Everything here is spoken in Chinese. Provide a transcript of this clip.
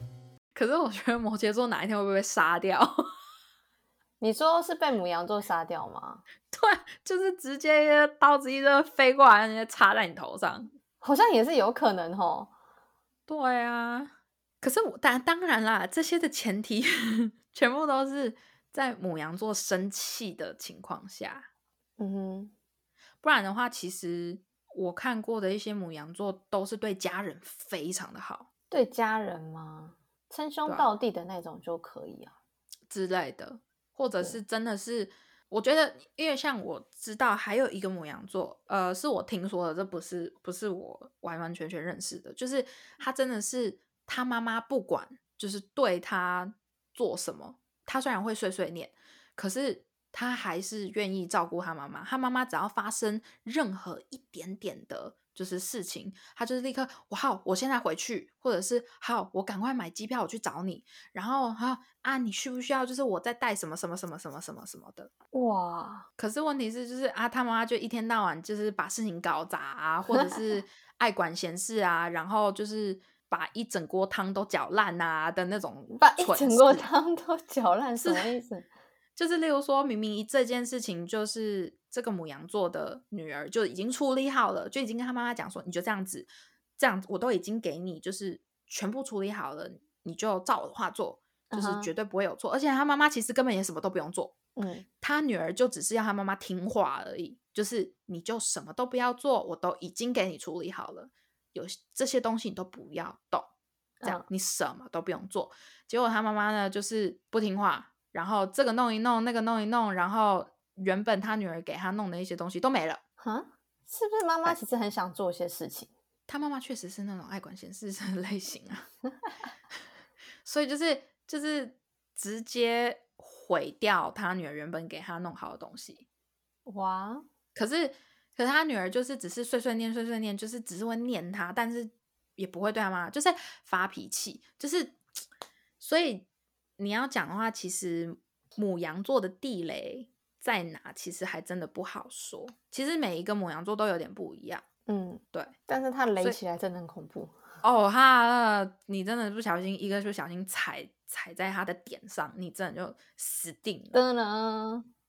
可是我觉得摩羯座哪一天会不会被杀掉？你说是被母羊座杀掉吗？对，就是直接一个刀子一个飞过来，直接插在你头上，好像也是有可能哦。对啊，可是我当当然啦，这些的前提 全部都是在母羊座生气的情况下。嗯哼，不然的话，其实我看过的一些母羊座都是对家人非常的好，对家人吗？称兄道弟的那种就可以啊之类的，或者是真的是，我觉得，因为像我知道还有一个母羊座，呃，是我听说的，这不是不是我完完全全认识的，就是他真的是他妈妈不管，就是对他做什么，他虽然会碎碎念，可是。他还是愿意照顾他妈妈。他妈妈只要发生任何一点点的，就是事情，他就是立刻，我好，我现在回去，或者是好，我赶快买机票，我去找你。然后哈啊，你需不需要？就是我在带什么什么什么什么什么什么的。哇！可是问题是，就是啊，他妈妈就一天到晚就是把事情搞砸啊，或者是 爱管闲事啊，然后就是把一整锅汤都搅烂啊的那种。把一整锅汤都搅烂，什么意思？就是例如说，明明这件事情就是这个母羊座的女儿就已经处理好了，就已经跟她妈妈讲说，你就这样子，这样我都已经给你，就是全部处理好了，你就照我的话做，就是绝对不会有错。而且她妈妈其实根本也什么都不用做，嗯，他女儿就只是要她妈妈听话而已，就是你就什么都不要做，我都已经给你处理好了，有这些东西你都不要动，这样你什么都不用做。结果他妈妈呢，就是不听话。然后这个弄一弄，那个弄一弄，然后原本他女儿给他弄的一些东西都没了。哈，是不是妈妈其实很想做一些事情？他妈妈确实是那种爱管闲事的类型啊，所以就是就是直接毁掉他女儿原本给他弄好的东西。哇！可是可是他女儿就是只是碎碎念碎碎念，就是只是会念他，但是也不会对他妈就是发脾气，就是 所以。你要讲的话，其实母羊座的地雷在哪？其实还真的不好说。其实每一个母羊座都有点不一样。嗯，对。但是它雷起来真的很恐怖。哦，哈你真的不小心一个不小心踩踩在它的点上，你真的就死定了。真的。